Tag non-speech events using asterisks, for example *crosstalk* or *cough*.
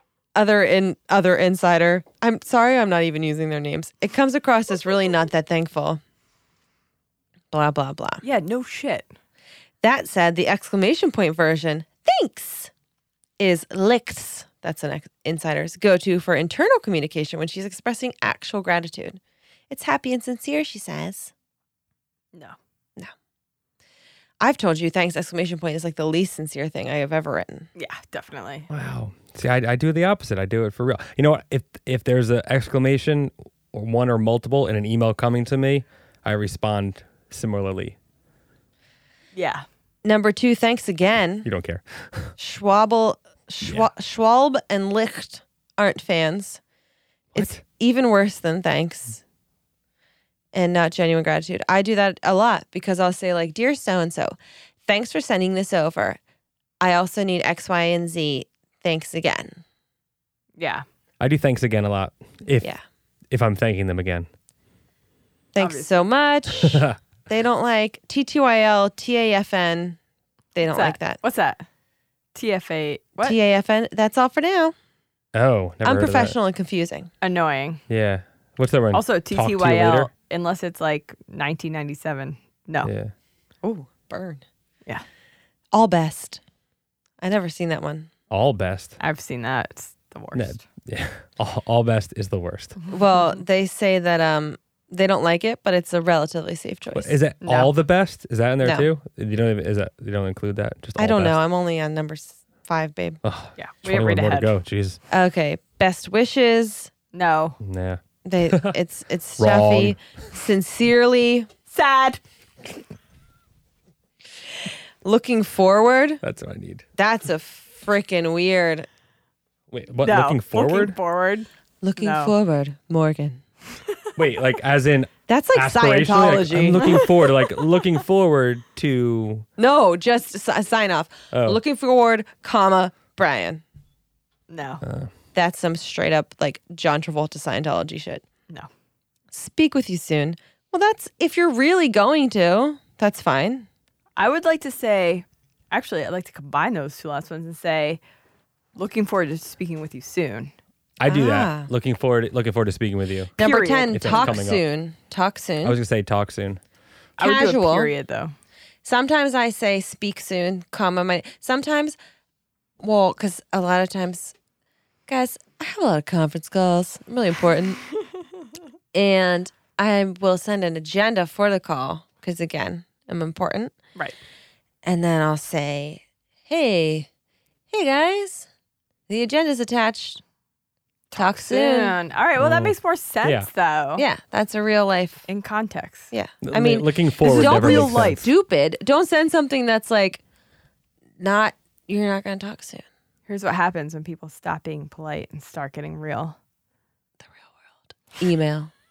other in other insider. I'm sorry I'm not even using their names. It comes across as really not that thankful. Blah blah blah. Yeah, no shit. That said, the exclamation point version, thanks, is Licht's. That's an ex- insider's go to for internal communication when she's expressing actual gratitude. It's happy and sincere, she says. No. I've told you thanks exclamation point is like the least sincere thing I have ever written. Yeah, definitely. Wow. See, I, I do the opposite. I do it for real. You know what? If if there's an exclamation, or one or multiple, in an email coming to me, I respond similarly. Yeah. Number two, thanks again. You don't care. Schwabel, Schwa- Schwalb and Licht aren't fans. It's even worse than thanks and not genuine gratitude. I do that a lot because I'll say, like, Dear so and so, thanks for sending this over. I also need X, Y, and Z. Thanks again. Yeah. I do thanks again a lot. If Yeah. if I'm thanking them again. *laughs* Oh, Thanks so much. they don't like TTYL, TAFN. They don't What's like that. What's that? TFA. What? TAFN. That's all for now. Oh, never heard of that. Unprofessional and confusing. Annoying. Yeah. What's the one? Also, Talk to you TTYL, later? unless it's like 1997. No. Yeah. Oh, burn. Yeah. All best. I never seen that one. All best. I've seen that. It's the worst. No, yeah. All, all best is the worst. *laughs* Well, they say that um they don't like it, but it's a relatively safe choice. But is it No. all the best? Is that in there No. too? You don't even is that you don't include that? Just I all don't know. best? I'm only on number s- five, babe. Ugh, Yeah. We get 21 right more ahead. to go. Jeez. Okay. Best wishes. No. Nah. *laughs* They it's it's Wrong. stuffy. Sincerely Sad. looking forward. That's what I need. That's a freaking weird. Wait, what No. looking forward? Looking forward. Looking No. forward, Morgan. Wait, like as in That's *laughs* like aspirationally? Like, Scientology. I'm looking forward, like looking forward to *laughs* no, just s- sign off. Oh. Looking forward, comma Brian. No. Uh. That's some straight up like John Travolta Scientology shit. No. Speak with you soon. Well, that's if you're really going to, that's fine. I would like to say, actually, I'd like to combine those two last ones and say, looking forward to speaking with you soon. I do Ah. that. Looking forward looking forward to speaking with you. Number Period. 10, It's talk coming up. soon. Talk soon. I was gonna say talk soon. I would do Casual. a period though. sometimes I say speak soon, comma my sometimes well, because a lot of times guys, I have a lot of conference calls. I'm really *laughs* important. and I will send an agenda for the call because again, I'm important. Right. And then I'll say, hey, hey guys, the agenda's attached. Talk soon. Soon. All right. Well, that Mm. makes more sense though. Yeah, that's a real life. In context. Yeah. I mean, looking forward. don't never be makes sense. stupid. Don't send something that's like not you're not gonna talk soon. Here's what happens when people stop being polite and start getting real. The real world. Email.